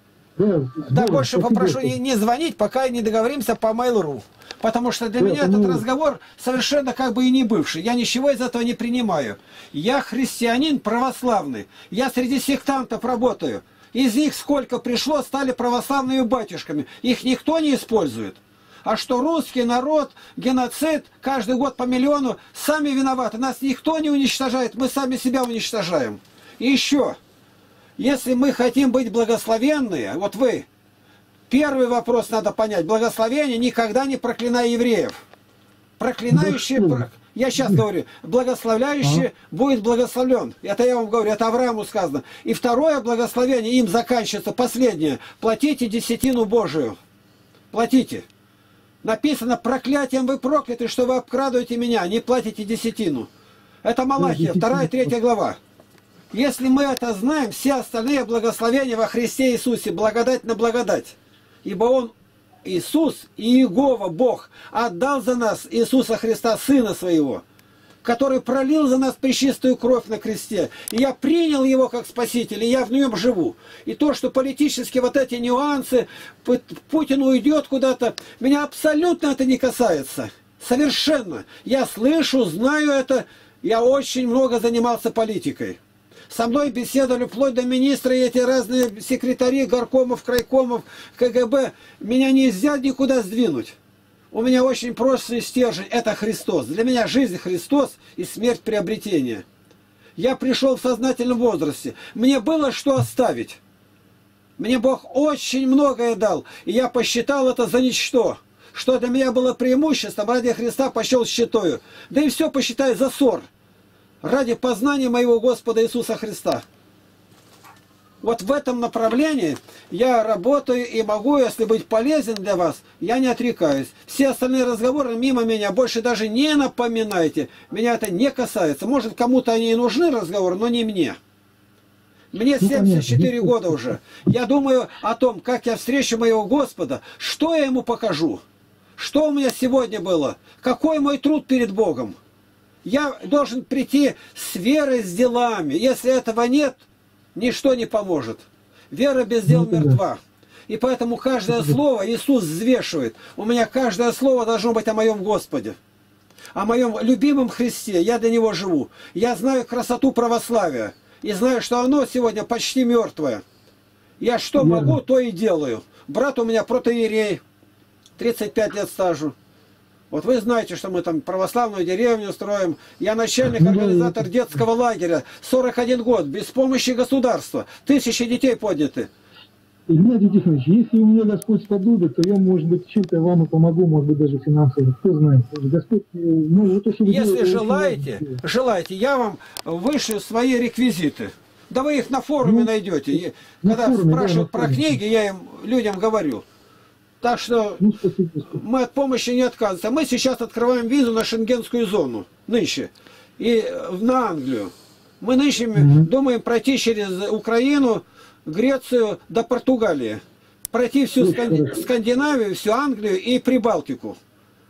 Да, Да, здорово, больше попрошу не, не звонить, пока не договоримся по Mail.ru. Потому что для меня ну- этот разговор совершенно как бы и не бывший. Я ничего из этого не принимаю. Я христианин православный. Я среди сектантов работаю. Из них сколько пришло, стали православными батюшками. Их никто не использует. А что русский народ, геноцид, каждый год по миллиону, сами виноваты. Нас никто не уничтожает, мы сами себя уничтожаем. И еще, если мы хотим быть благословенные, вот вы, первый вопрос надо понять. Благословение никогда не проклинай евреев. Проклинающий, Да про- я сейчас говорю, благословляющий будет благословлен. Это я вам говорю, это Аврааму сказано. И второе благословение им заканчивается, последнее. Платите десятину Божию. Платите. Написано, проклятием вы прокляты, что вы обкрадываете меня, не платите десятину. Это Малахия, вторая, третья глава. Если мы это знаем, все остальные благословения во Христе Иисусе, благодать на благодать. Ибо Он, Иисус, и Иегова, Бог, отдал за нас Иисуса Христа, Сына Своего, который пролил за нас пречистую кровь на кресте. И я принял Его как Спаситель, и я в Нем живу. И то, что политически вот эти нюансы, Пу- Путин уйдет куда-то, меня абсолютно это не касается. Совершенно. Я слышу, знаю это, я очень много занимался политикой. Со мной беседовали вплоть до министра и эти разные секретари горкомов, крайкомов, КГБ. Меня нельзя никуда сдвинуть. У меня очень простой стержень. Это Христос. Для меня жизнь Христос и смерть приобретение. Я пришел в сознательном возрасте. Мне было что оставить. Мне Бог очень многое дал. И я посчитал это за ничто. Что для меня было преимуществом, ради Христа пощел считаю. Да и все посчитаю за ссор ради познания моего Господа Иисуса Христа. Вот в этом направлении я работаю и могу, если быть полезен для вас, я не отрекаюсь. Все остальные разговоры мимо меня больше даже не напоминайте. Меня это не касается. Может, кому-то они и нужны разговоры, но не мне. Мне Ну, 74 понятно. года уже. Я думаю о том, как я встречу моего Господа, что я ему покажу, что у меня сегодня было, какой мой труд перед Богом. Я должен прийти с верой, с делами. Если этого нет, ничто не поможет. Вера без дел Ну, мертва. И поэтому каждое слово Иисус взвешивает. У меня каждое слово должно быть о моем Господе. О моем любимом Христе. Я для Него живу. Я знаю красоту православия. И знаю, что оно сегодня почти мертвое. Я что Верно. могу, то и делаю. Брат у меня протоиерей. 35 лет стажу. Вот вы знаете, что мы там православную деревню строим. Я начальник, Ну, да, организатор детского лагеря. 41 год, без помощи государства. Тысячи детей подняты. Игнатий Тихонович, если у меня Господь сподобит, то я, может быть, чем-то вам и помогу, может быть, даже финансово. Кто знает. Господь, ну, вот то, что Если делаете, очень желаете, важно. желаете, я вам вышлю свои реквизиты. Да вы их на форуме Ну, найдете. На когда форуме, да, спрашивают на про форуме. книги, я им людям говорю. Так что Ну, мы от помощи не отказываемся. Мы сейчас открываем визу на шенгенскую зону, нынче, и э, на Англию. Мы нынче Мгм. думаем пройти через Украину, Грецию до Португалии. Пройти всю Очень Скан- хорошо. Скандинавию, всю Англию и Прибалтику.